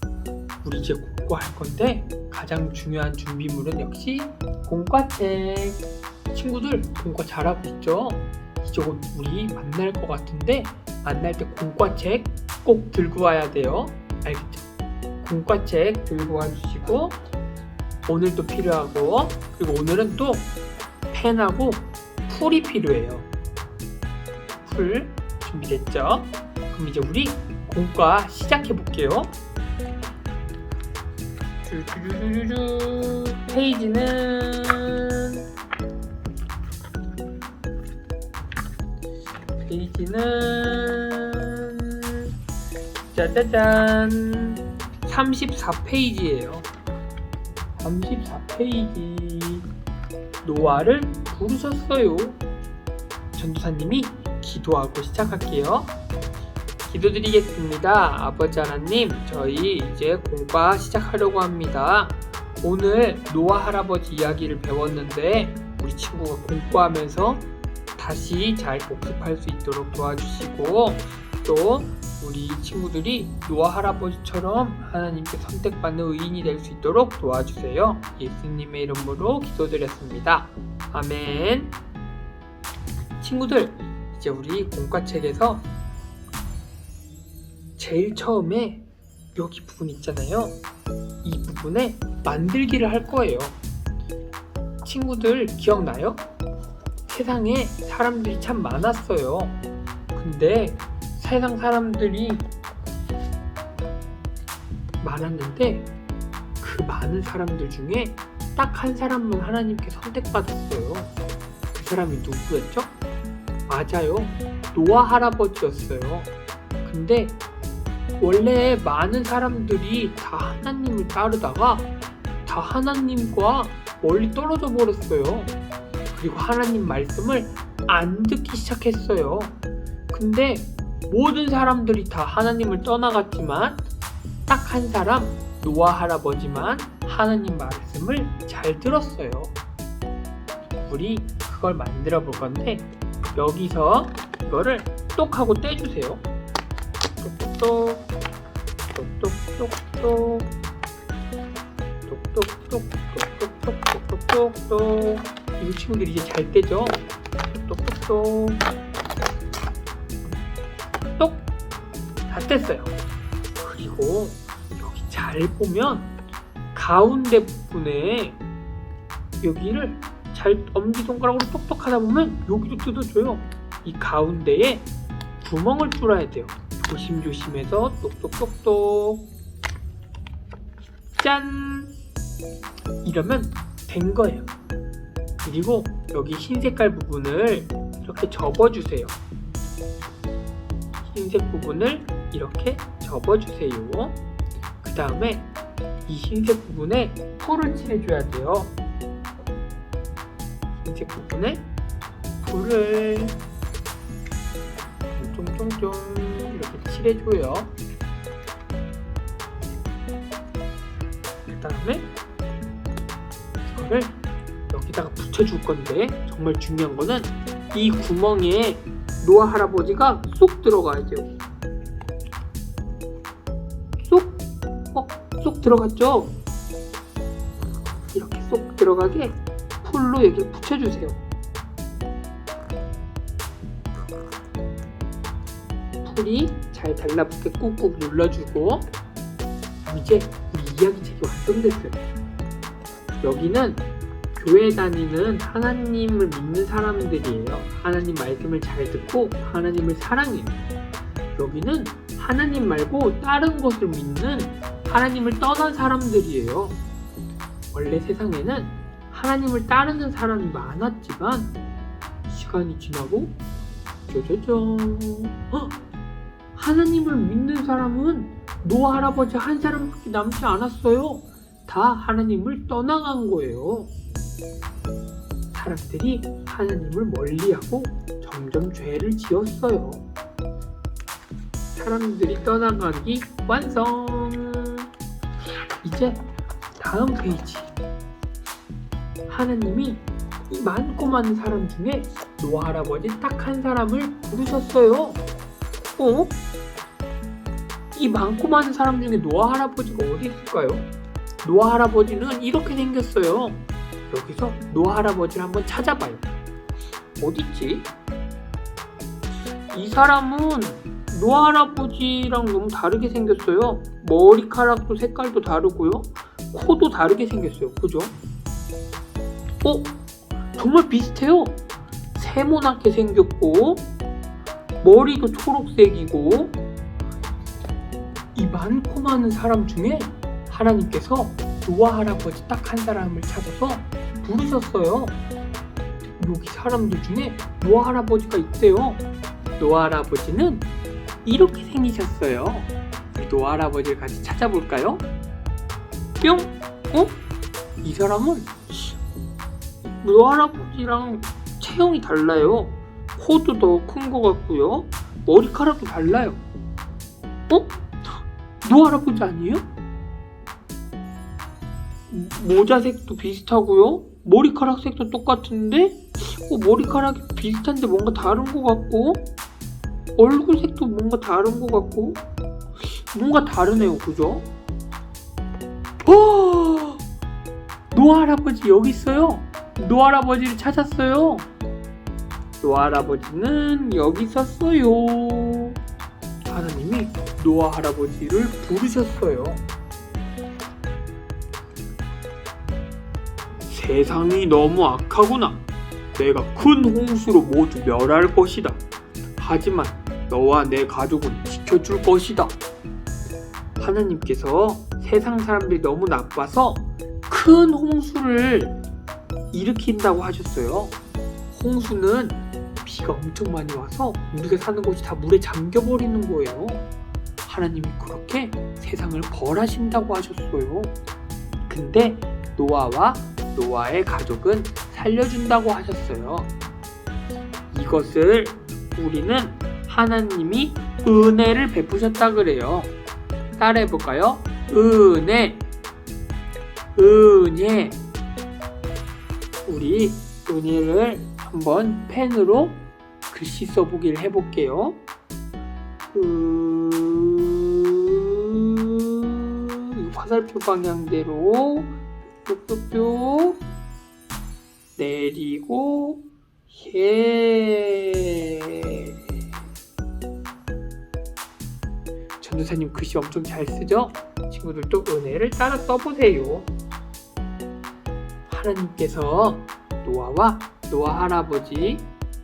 우리 이제 공부할 건데 가장 중요한 준비물은 역시 공과책. 친구들 공과 잘하고 있죠? 이제 곧 우리 만날 것 같은데 만날 때 공과책 꼭 들고 와야 돼요. 알겠죠? 공과책 들고 와주시고 오늘도 필요하고 그리고 오늘은 또 펜하고 풀이 필요해요. 풀 준비됐죠? 그럼 이제 우리 공과 시작해 볼게요. 페이지는 페이지는 짜자잔 34페이지예요. 34페이지 노아를 부르셨어요. 전도사님이 기도하고 시작할게요. 기도드리겠습니다. 아버지 하나님, 저희 이제 공과 시작하려고 합니다. 오늘 노아 할아버지 이야기를 배웠는데 우리 친구가 공부하면서 다시 잘 복습할 수 있도록 도와주시고 또 우리 친구들이 노아 할아버지처럼 하나님께 선택받는 의인이 될 수 있도록 도와주세요. 예수님의 이름으로 기도드렸습니다. 아멘. 친구들, 이제 우리 공과책에서 제일 처음에 여기 부분 있잖아요. 이 부분에 만들기를 할 거예요. 친구들 기억나요? 세상에 사람들이 참 많았어요. 근데 세상 사람들이 많았는데 그 많은 사람들 중에 딱 한 사람만 하나님께 선택받았어요. 그 사람이 누구였죠? 맞아요. 노아 할아버지였어요. 근데 원래 많은 사람들이 다 하나님을 따르다가 다 하나님과 멀리 떨어져 버렸어요. 그리고 하나님 말씀을 안 듣기 시작했어요. 근데 모든 사람들이 다 하나님을 떠나갔지만 딱 한 사람 노아 할아버지만 하나님 말씀을 잘 들었어요. 우리 그걸 만들어 볼 건데 여기서 이거를 똑 하고 떼주세요. 똑똑똑 똑똑똑똑 똑똑똑 똑똑똑똑똑똑 이 친구들이 이제 잘 떼죠? 똑똑똑 똑다 뗐어요. 그리고 여기 잘 보면 가운데 부분에 여기를 잘 엄지손가락으로 똑똑 하다 보면 여기도 뜯어줘요. 이 가운데에 구멍을 뚫어야 돼요. 조심조심해서 똑똑똑똑 짠 이러면 된 거예요. 그리고 여기 흰 색깔 부분을 이렇게 접어주세요. 흰색 부분을 이렇게 접어주세요. 그 다음에 이 흰색 부분에 풀을 칠해줘야 돼요. 흰색 부분에 풀을 쫑쫑쫑 칠해줘요. 그 다음에 이거를 여기다가 붙여줄 건데 정말 중요한 거는 이 구멍에 노아 할아버지가 쏙 들어가야 돼요. 쏙, 어, 쏙 들어갔죠? 이렇게 쏙 들어가게 풀로 여기 붙여주세요. 풀이 잘 달라붙게 꾹꾹 눌러주고 이제 우리 이야기책이 완성됐어요. 여기는 교회 다니는 하나님을 믿는 사람들이에요. 하나님 말씀을 잘 듣고 하나님을 사랑해요. 여기는 하나님 말고 다른 것을 믿는 하나님을 떠난 사람들이에요. 원래 세상에는 하나님을 따르는 사람이 많았지만 시간이 지나고 짜자잔 헉! 하나님을 믿는 사람은 노아 할아버지 한 사람밖에 남지 않았어요. 다 하나님을 떠나간 거예요. 사람들이 하나님을 멀리하고 점점 죄를 지었어요. 사람들이 떠나가기 완성. 이제 다음 페이지. 하나님이 이 많고 많은 사람 중에 노아 할아버지 딱 한 사람을 부르셨어요. 어? 이 많고 많은 사람 중에 노아 할아버지가 어디 있을까요? 노아 할아버지는 이렇게 생겼어요. 여기서 노아 할아버지를 한번 찾아봐요. 어딨지? 이 사람은 노아 할아버지랑 너무 다르게 생겼어요. 머리카락도 색깔도 다르고요. 코도 다르게 생겼어요. 그죠? 어? 정말 비슷해요. 세모나게 생겼고 머리도 초록색이고 이 많고 많은 사람 중에 하나님께서 노아 할아버지 딱 한 사람을 찾아서 부르셨어요. 여기 사람들 중에 노아 할아버지가 있대요. 노아 할아버지는 이렇게 생기셨어요. 노아 할아버지를 같이 찾아볼까요? 뿅! 어? 이 사람은 노아 할아버지랑 체형이 달라요. 코도 더 큰 것 같고요. 머리카락도 달라요. 어? 노아 할아버지 아니에요? 모자 색도 비슷하고요. 머리카락 색도 똑같은데 어, 머리카락이 비슷한데 뭔가 다른 것 같고 얼굴 색도 뭔가 다른 것 같고 뭔가 다르네요. 그죠? 어! 노아 할아버지 여기 있어요. 노아 할아버지를 찾았어요. 노아 할아버지는 여기 있었어요. 하나님이 노아 할아버지를 부르셨어요. 세상이 너무 악하구나. 내가 큰 홍수로 모두 멸할 것이다. 하지만 너와 내 가족은 지켜줄 것이다. 하나님께서 세상 사람들이 너무 나빠서 큰 홍수를 일으킨다고 하셨어요. 홍수는 비가 엄청 많이 와서 우리가 사는 곳이 다 물에 잠겨버리는 거예요. 하나님이 그렇게 세상을 벌하신다고 하셨어요. 근데 노아와 노아의 가족은 살려준다고 하셨어요. 이것을 우리는 하나님이 은혜를 베푸셨다 그래요. 따라해 볼까요? 은혜, 은혜. 우리 은혜를 한번 펜으로 글씨 써보기를 해볼게요. 으... 화살표 방향대로 뿅뿅뿅 내리고 예. 전도사님 글씨 엄청 잘 쓰죠? 친구들도 은혜를 따라 써보세요. 하나님께서 노아와 노아 할아버지